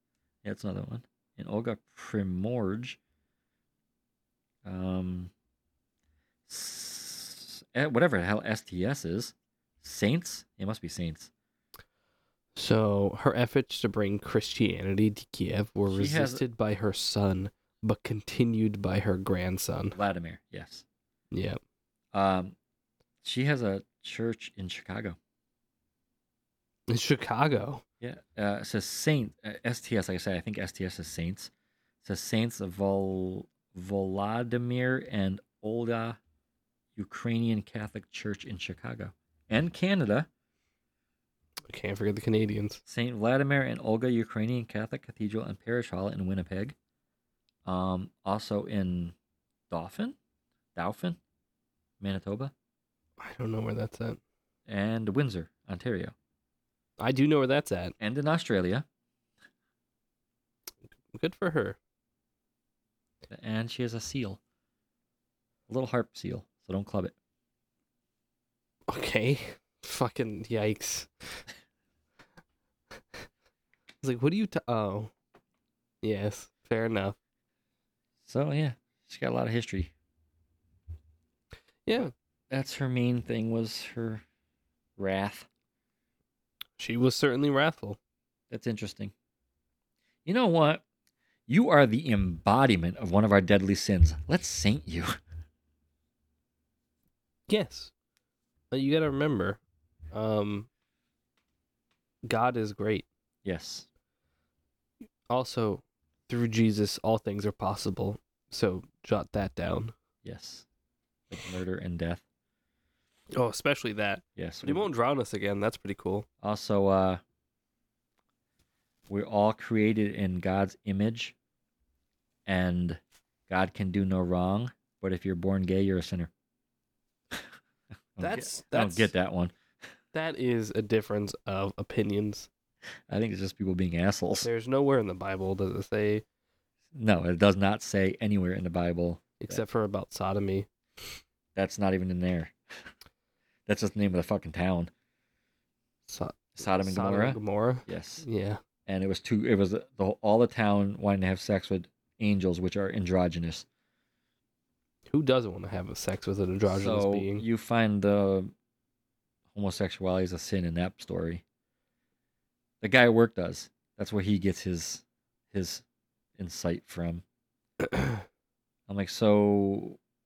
Yeah, it's another one. In Olga Primorge. Um, s- eh, whatever the hell STS is. Saints? It must be saints. So her efforts to bring Christianity to Kiev were She has- resisted by her son, but continued by her grandson. Vladimir, yes. Yeah. Um, she has a church in Chicago. In Chicago. Yeah, uh, it says Saint uh, STS. Like I said, I think STS is Saints. It says Saints of Vol- Volodymyr and Olga, Ukrainian Catholic Church in Chicago and Canada. I can't forget the Canadians. Saint Vladimir and Olga Ukrainian Catholic Cathedral and Parish Hall in Winnipeg. Um, also in Dauphin, Dauphin, Manitoba, I don't know where that's at. and Windsor, Ontario, I do know where that's at. and in Australia. Good for her. and she has a seal, a little harp seal. So don't club it. Okay. Fucking yikes. It's like, what do you? T- oh. Yes. Fair enough. So yeah, she's got a lot of history. Yeah. That's her main thing was her wrath. She was certainly wrathful. That's interesting. You know what? You are the embodiment of one of our deadly sins. Let's saint you. Yes. But you got to remember, um, God is great. Yes. Also, through Jesus, all things are possible. So jot that down. Yes. Like murder and death. Oh, especially that. Yes. But he we- won't drown us again. That's pretty cool. Also, uh, we're all created in God's image, and God can do no wrong. But if you're born gay, you're a sinner. I don't get- That's I that's don't get that one. that is a difference of opinions. I think it's just people being assholes. There's nowhere in the Bible does it say No, it does not say anywhere in the Bible. except for about sodomy. That's not even in there. That's just the name of the fucking town, So- Sodom and Gomorrah. Gomorrah. Yes, Yeah. and it was two. It was the, whole- all the town wanting to have sex with angels, which are androgynous. Who doesn't want to have sex with an androgynous so being? you find the homosexuality is a sin in that story. The guy at work does. That's where he gets his his insight from. I'm like, so